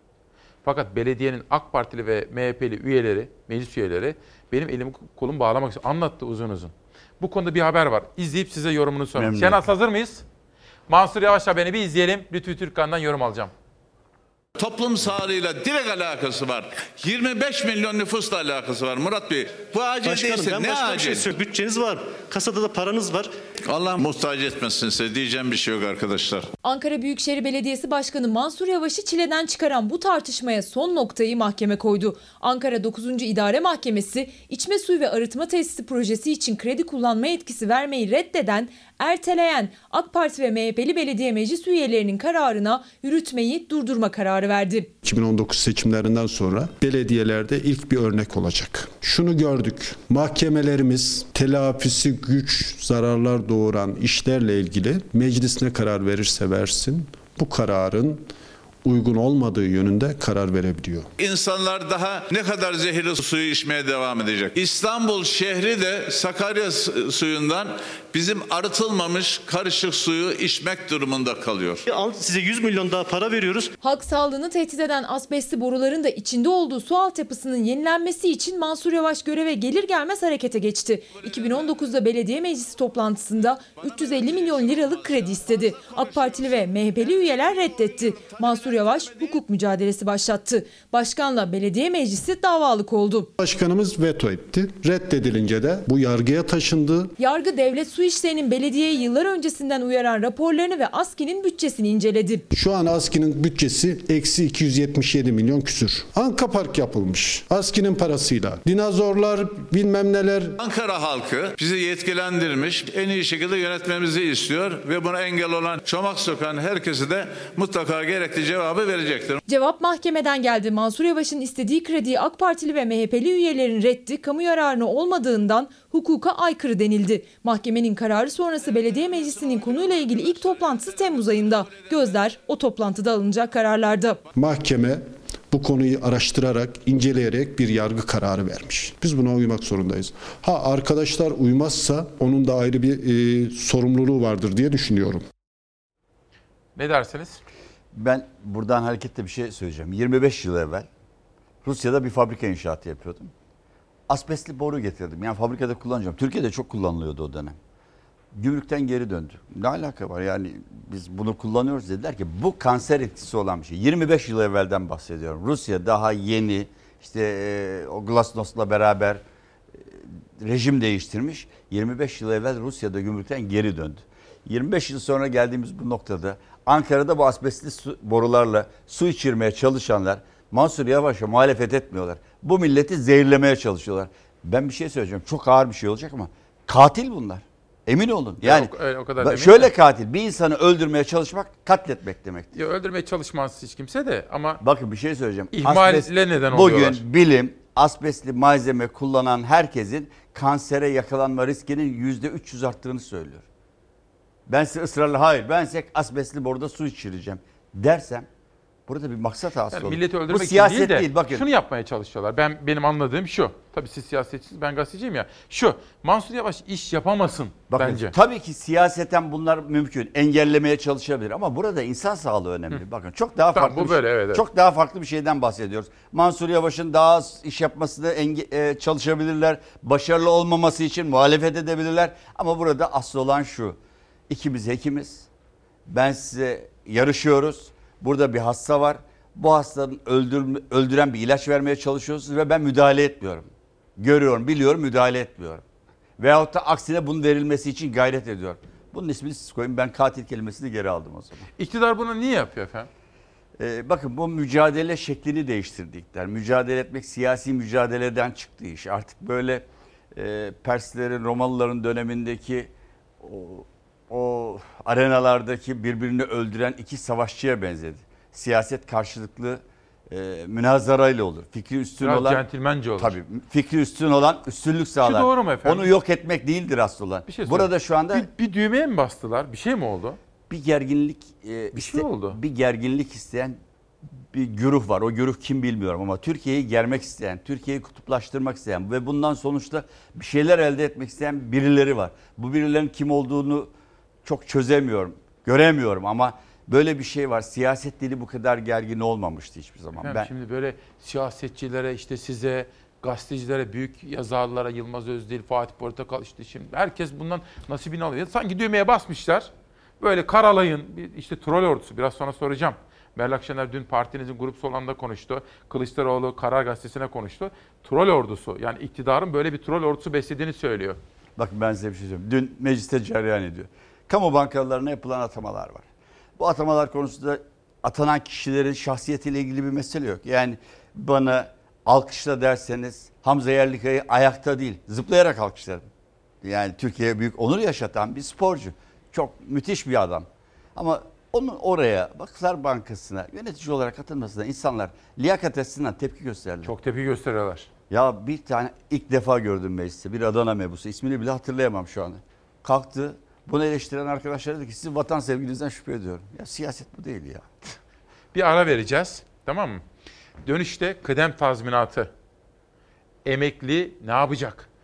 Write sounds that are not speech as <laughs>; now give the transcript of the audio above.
Fakat belediyenin AK Partili ve MHP'li üyeleri, meclis üyeleri benim elimi kolumu bağlamak istiyor. Anlattı uzun uzun. Bu konuda bir haber var. İzleyip size yorumunu sorayım. Şenaz hazır mıyız? Mansur Yavaş haberini bir izleyelim. Lütfü Türkkan'dan yorum alacağım. Toplum sağlığıyla direkt alakası var. 25 milyon nüfusla alakası var Murat Bey. Bu acil Başkanım değilse ben ne başka bir acil? şey söyleyeyim. Bütçeniz var. Kasada da paranız var. Allah muhtaç etmesin size diyeceğim bir şey yok arkadaşlar. Ankara Büyükşehir Belediyesi Başkanı Mansur Yavaş'ı çileden çıkaran bu tartışmaya son noktayı mahkeme koydu. Ankara 9. İdare Mahkemesi içme suyu ve arıtma tesisi projesi için kredi kullanma yetkisi vermeyi reddeden, erteleyen AK Parti ve MHP'li belediye meclis üyelerinin kararına yürütmeyi durdurma kararı verdi. 2019 seçimlerinden sonra belediyelerde ilk bir örnek olacak. Şunu gördük. Mahkemelerimiz telafisi güç zararlar doğuran işlerle ilgili meclis ne karar verirse versin bu kararın uygun olmadığı yönünde karar verebiliyor. İnsanlar daha ne kadar zehirli suyu içmeye devam edecek. İstanbul şehri de Sakarya su- suyundan bizim arıtılmamış karışık suyu içmek durumunda kalıyor. Al size 100 milyon daha para veriyoruz. Halk sağlığını tehdit eden asbestli boruların da içinde olduğu su altyapısının yenilenmesi için Mansur Yavaş göreve gelir gelmez harekete geçti. 2019'da belediye meclisi toplantısında 350 milyon liralık kredi istedi. AK Partili ve MHP'li üyeler reddetti. Mansur Yavaş hukuk mücadelesi başlattı. Başkanla belediye meclisi davalık oldu. Başkanımız veto etti. Reddedilince de bu yargıya taşındı. Yargı Devlet Su İşleri'nin belediyeyi yıllar öncesinden uyaran raporlarını ve ASKİ'nin bütçesini inceledi. Şu an ASKİ'nin bütçesi eksi 277 milyon küsür. Anka Park yapılmış. ASKİ'nin parasıyla. Dinozorlar bilmem neler. Ankara halkı bizi yetkilendirmiş, en iyi şekilde yönetmemizi istiyor ve buna engel olan çomak sokan herkese de mutlaka gerekli cevabı verecektir. Cevap mahkemeden geldi. Mansur Yavaş'ın istediği krediyi AK Partili ve MHP'li üyelerin reddi kamu yararına olmadığından hukuka aykırı denildi. Mahkemenin kararı sonrası belediye meclisinin konuyla ilgili ilk toplantısı Temmuz ayında. Gözler o toplantıda alınacak kararlarda. Mahkeme bu konuyu araştırarak, inceleyerek bir yargı kararı vermiş. Biz buna uymak zorundayız. Ha arkadaşlar uymazsa onun da ayrı bir e, sorumluluğu vardır diye düşünüyorum. Ne dersiniz? Ben buradan hareketle bir şey söyleyeceğim. 25 yıl evvel Rusya'da bir fabrika inşaatı yapıyordum. Asbestli boru getirdim. Yani fabrikada kullanacağım. Türkiye'de çok kullanılıyordu o dönem. Gümrükten geri döndü. Ne alaka var yani biz bunu kullanıyoruz dediler ki bu kanser etkisi olan bir şey. 25 yıl evvelden bahsediyorum. Rusya daha yeni işte e, o Glasnost'la beraber e, rejim değiştirmiş. 25 yıl evvel Rusya'da gümrükten geri döndü. 25 yıl sonra geldiğimiz bu noktada Ankara'da bu asbestli su, borularla su içirmeye çalışanlar Mansur Yavaş'a muhalefet etmiyorlar. Bu milleti zehirlemeye çalışıyorlar. Ben bir şey söyleyeceğim. Çok ağır bir şey olacak ama katil bunlar. Emin olun. Yani o- öyle o kadar şöyle de. katil bir insanı öldürmeye çalışmak katletmek demektir. Ya öldürmeye çalışmaz hiç kimse de ama Bakın bir şey söyleyeceğim. İhmalle Asbest- neden Bugün oluyorlar? bilim asbestli malzeme kullanan herkesin kansere yakalanma riskinin yüzde 300 arttığını söylüyor. Ben size ısrarla hayır ben size asbestli boruda su içireceğim dersem burada bir maksat hasıl Yani olur. milleti Bu öldürmek için siyaset değil de değil bakın. şunu yapmaya çalışıyorlar. Ben benim anladığım şu. Tabii siz siyasetçisiniz ben gazeteciyim ya. Şu Mansur Yavaş iş yapamasın Bakın, bence. Tabii ki siyaseten bunlar mümkün. Engellemeye çalışabilir ama burada insan sağlığı önemli. Bakın çok daha Tamam, farklı bu böyle, evet, evet. çok daha farklı bir şeyden bahsediyoruz. Mansur Yavaş'ın daha az iş yapmasını enge- e, çalışabilirler. Başarılı olmaması için muhalefet edebilirler. Ama burada asıl olan şu. İkimiz hekimiz. Ben size yarışıyoruz. Burada bir hasta var. Bu hastanın öldür, öldüren bir ilaç vermeye çalışıyorsunuz ve ben müdahale etmiyorum. Görüyorum, biliyorum, müdahale etmiyorum. Veyahut da aksine bunun verilmesi için gayret ediyorum. Bunun ismini siz koyun. Ben katil kelimesini geri aldım o zaman. İktidar bunu niye yapıyor efendim? Ee, bakın bu mücadele şeklini değiştirdikler. Mücadele etmek siyasi mücadeleden çıktı iş. Artık böyle e, Perslerin, Romalıların dönemindeki o, o arenalardaki birbirini öldüren iki savaşçıya benzedi. Siyaset karşılıklı e, münazarayla olur. Fikri üstün Biraz olan centilmence olur. Tabii fikri üstün olan üstünlük sağlar. doğru mu efendim? Onu yok etmek değildir asıl olan. Bir şey Burada şu anda bir, bir düğmeye mi bastılar? Bir şey mi oldu? bir gerginlik e, Bir şey oldu. Bir gerginlik isteyen bir güruh var. O güruh kim bilmiyorum ama Türkiye'yi germek isteyen, Türkiye'yi kutuplaştırmak isteyen ve bundan sonuçta bir şeyler elde etmek isteyen birileri var. Bu birilerin kim olduğunu çok çözemiyorum, göremiyorum ama böyle bir şey var. Siyaset dili bu kadar gergin olmamıştı hiçbir zaman. Efendim, ben Şimdi böyle siyasetçilere işte size gazetecilere, büyük yazarlara Yılmaz Özdil, Fatih Portakal işte şimdi herkes bundan nasibini alıyor. Sanki düğmeye basmışlar. Böyle karalayın işte troll ordusu biraz sonra soracağım. Meral Akşener dün partinizin grup salonunda konuştu. Kılıçdaroğlu Karar Gazetesi'ne konuştu. Troll ordusu yani iktidarın böyle bir troll ordusu beslediğini söylüyor. Bakın ben size bir şey söyleyeyim. Dün mecliste cereyan ediyor. Kamu bankalarına yapılan atamalar var. Bu atamalar konusunda atanan kişilerin şahsiyetiyle ilgili bir mesele yok. Yani bana alkışla derseniz Hamza Yerlikaya'yı ayakta değil zıplayarak alkışlarım. Yani Türkiye'ye büyük onur yaşatan bir sporcu. Çok müthiş bir adam. Ama onun oraya Vakıflar Bankası'na yönetici olarak atılmasına insanlar liyakat açısından tepki gösterdiler. Çok tepki gösteriyorlar. Ya bir tane ilk defa gördüm mecliste bir Adana mebusu ismini bile hatırlayamam şu anda. Kalktı bunu eleştiren arkadaşlar dedi ki sizin vatan sevginizden şüphe ediyorum. Ya siyaset bu değil ya. <laughs> Bir ara vereceğiz. Tamam mı? Dönüşte kıdem tazminatı. Emekli ne yapacak?